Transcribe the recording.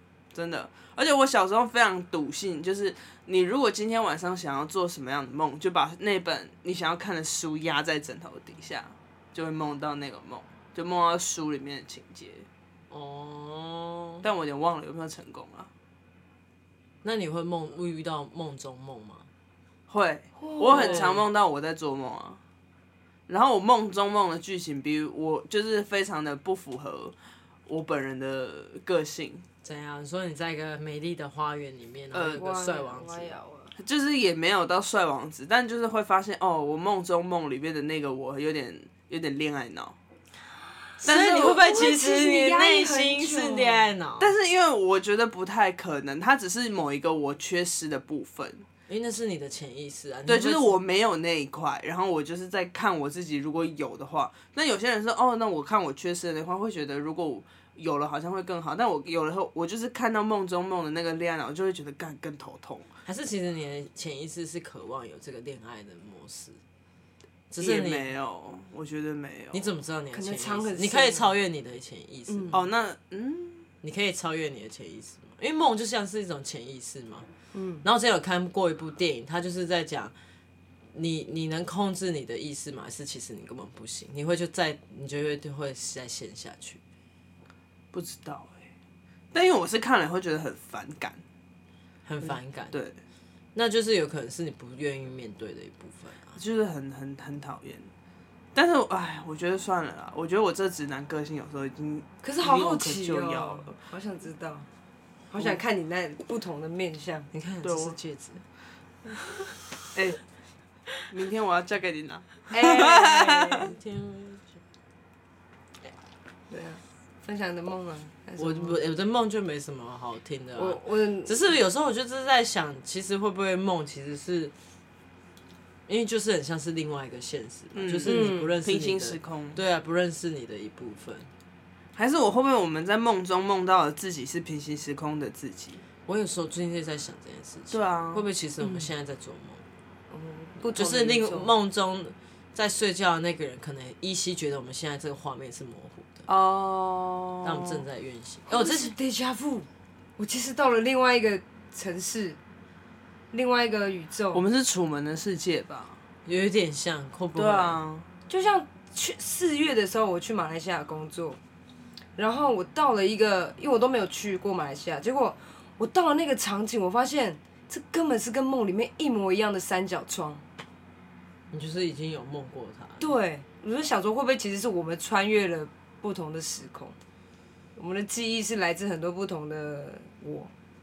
真的。而且我小时候非常笃信，就是你如果今天晚上想要做什么样的梦，就把那本你想要看的书压在枕头底下，就会梦到那个梦，就梦到书里面的情节。哦，但我有点忘了有没有成功啊？那你会梦会遇到梦中梦吗？会，我很常梦到我在做梦啊。然后我梦中梦的剧情比我就是非常的不符合我本人的个性，怎样？说你在一个美丽的花园里面，然后呃有个帅王子我，要啊就是也没有到帅王子，但就是会发现哦，我梦中梦里面的那个我有点有点恋爱脑。但是所以你会我不会我其会其实实你压抑内很心久是恋爱脑？但是因为我觉得不太可能，它只是某一个我缺失的部分。因为那是你的潜意识啊。对，你会就是我没有那一块，然后我就是在看我自己，如果有的话，那有些人说哦，那我看我缺失的那块，会觉得如果我有了好像会更好，但我有了后，我就是看到梦中梦的那个恋爱脑，我就会觉得干更头痛，还是其实你的潜意识是渴望有这个恋爱的模式，只也是你没有，我觉得没有。你怎么知道你的可能潜意藏识？很你可以深超越你的潜意识，嗯哦，那嗯，你可以超越你的潜意识吗？因为梦就像是一种潜意识嘛。嗯，然后之前有看过一部电影，它就是在讲你你能控制你的意识吗？还是其实你根本不行，你会就在你就会就会再陷下去。不知道哎、但因为我是看了会觉得很反感，很反感，嗯对，那就是有可能是你不愿意面对的一部分啊。就是很很很讨厌。但是哎，我觉得算了啦，我觉得我这直男个性有时候已经可是好好奇无可救药哦了，好想知道，好想看你那不同的面相。你看，对这是我戒指，哎、明天我要嫁给你呢。哎、天对啊，分享你的梦啊。还是我什么我我的梦就没什么好听的、啊，我我的只是有时候我就是在想，其实会不会梦其实是，因为就是很像是另外一个现实嘛，嗯就是你不认识平你行时的，空，对啊，不认识你的一部分。还是我会不会我们在梦中梦到的自己是平行时空的自己？我有时候最近就在想这件事情，对啊，哦会不会其实我们现在在做梦，不就同是的那宇个宙梦中在睡觉的那个人，可能依稀觉得我们现在这个画面是模糊的，哦，但我们正在运行。哎，我之这前是 deja vu，我其实到了另外一个城市，另外一个宇宙，我们是楚门的世界吧？有一点像，会不会？对，啊，就像去四月的时候，我去马来西亚工作，然后我到了一个，因为我都没有去过马来西亚，结果我到了那个场景，我发现这根本是跟梦里面一模一样的三角窗。你就是已经有梦过它了。啊对，我就想说，会不会其实是我们穿越了不同的时空？我们的记忆是来自很多不同的我，